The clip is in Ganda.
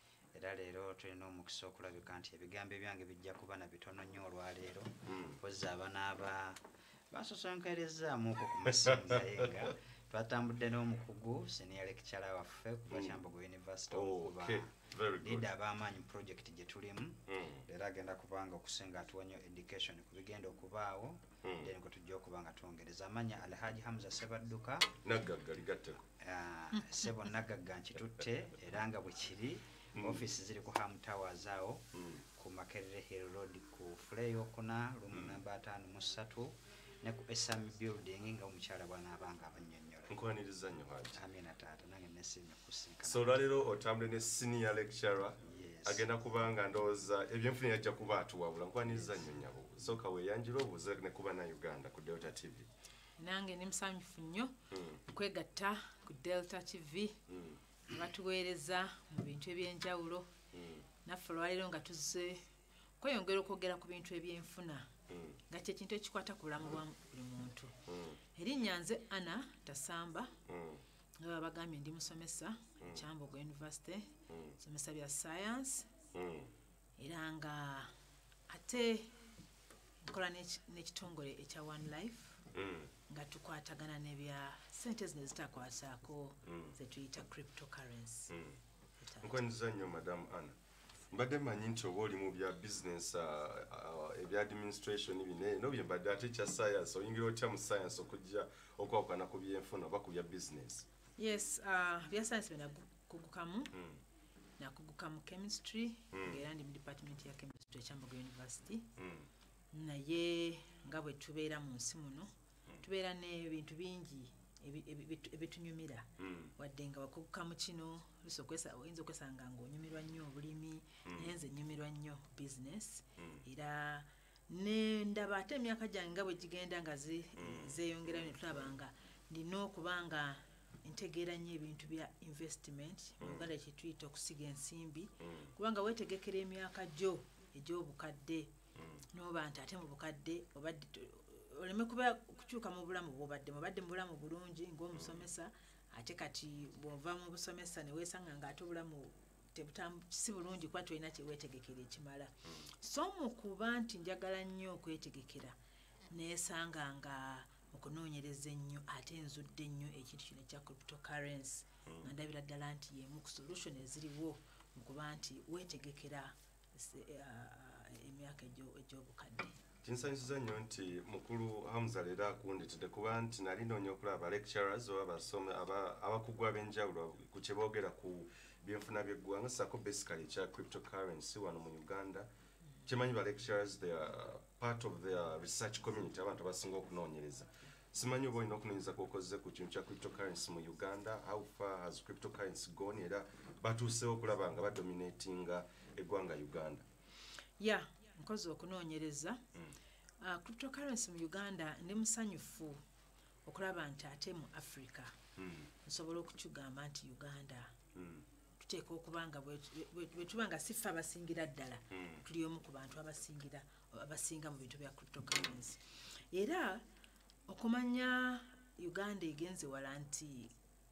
era leero tulina omukisa okulabika nti ebigambo ebyange bijja kuba na bitono nnyo olwaleero. Mm. pozza abanaaba basosonkerezaamuuko ku masimu naye nga twatambudde n'omukugu senior lecturer waffe kuva Mm. kyambogo university okuba leader ab'amaanyi mu project gye tulimu Mm. era agenda kubanga okusinga atuwa nnyo education ku bigenda okubaawo Mm. then kwe tujja okuba nga twongereza amanya alhaji hamza sebadduka ligatteko ah, sebo nagagga nkitutte era nga bwe kiri Mm. offisi ziri ku ham towers awo Mm. ku makerere hill road ku fule yokuna lumu namba ataano mu ssatu ne ku esami building nga omukyala bwanaabanga abannyonnyola nkwaniriza nnyo haji amina taata nange nesiimye kusinkana so olwaleero otambule ne senior lecturer Yes. agenda kubanga ndowooza ebyenfuna yajja kuba atuwabula nkwaniriza nnyo nyabo sooka weeyanjira obuuze ne kuba na uganda ku delta tv nange ndi musanyufu nnyo Mm. okwegatta ku delta tv Mm. abatuweereza mu bintu ebyenjawulo Mm. naffe olwaleero nga tuzze kweyongera okwogera ku bintu ebyenfuna Mm. nga kyekintu ekikwata ku bulamu bwa buli muntu Mm. Erinnya nze ana tasamba Mm. nga baba bagambye ndi musomesa kyambogo university Mm. somesa bya science Mm. era nga ate nkola n'eki- n'ekitongole ekya one life Mm. nga tukwatagana nebya sente zino zitakwasaako Mm. zetuyita cryptocurrency Mm. Etaata. nkwaniriza nnyo madamu anna mbadde mmanyi nti oba oli mu bya business uh, uh, ebya administration bine no bye mbadde ate kya science oyingira otya mu science okujja okwawukana ku byenfuna oba ku bya business yes uh, bya science byenakugukamu Mm. nakuguka mu chemistry Mm. ngaera ndi mu department ya chemistry ekyambogo university Mm. naye nga bwe tubeera mu nsi muno tubeera n'ebintu bingi ebitunyumira. Mm. wadde nga wakuguka mu kino oyinza okwesanga ngaonyumirwa nnyo obulimi naye nze nyumirwa nnyo business. Mm. era nendaba ate emyaka gyange nga bwe gigenda nga zeeyongerayo ne tulaba nga ndina okuba nga ntegeera nnyo ebintu bya investment mu uganda kyetuyita okusiga ensimbi. Kubanga weetegekera emyaka gyo egy'obukadde. Noba nti ate mu bukadde obadde oleme kuba kukyuka mu bulamu bwobadde mubadde mu bulamu bulungi ng'omusomesa ate kati bwova mu busomesa ne weesanga nga ate obulamu si bulungi kuba tolina kyeweetegekera ekimala. So mu kuba nti njagala nnyo okwetegekera neesanga nga okunoonyereza ennyo ate nzudde nnyo ekintu kino ekya cryptocurrency nga ndabira ddala nti yemu ku solution eziriwo mu kuba nti weetegekera se- ah, emyaka egyo- egy'obukadde kinsanyusiza nnyo nti mukulu hamza leero akundetedde kuba nti nali noonya okulaba lecturers oba abasomi aba- abakugu ab'enjawulo ku kye boogera ku byenfuna by'eggwanga sako basically ekya cryptocurrency wano mu uganda. Kimanyi ba lecturers they are part of their research community abantu abasinga okunoonyereza. Simanyi oba olina okunoonyereza kwokoze ku kintu kya cryptocurrency mu uganda how far has cryptocurrency gone? Era batuusewo okulaba nga badominatinga eggwanga uganda. Ya nkozi okunoonyereza Ah, cryptocurrency mu uganda ndi musanyufu okulaba nti ate mu africa. Mm, nsobola okukigamba nti uganda mm, tuteeka okuba nga bwe- bwe- bwe tuba nga si ffe abasingira ddala Mm. tuli omu ku bantu abasingira abasinga mu bintu bya cryptocurrency. Era okumanya uganda egenze wala nti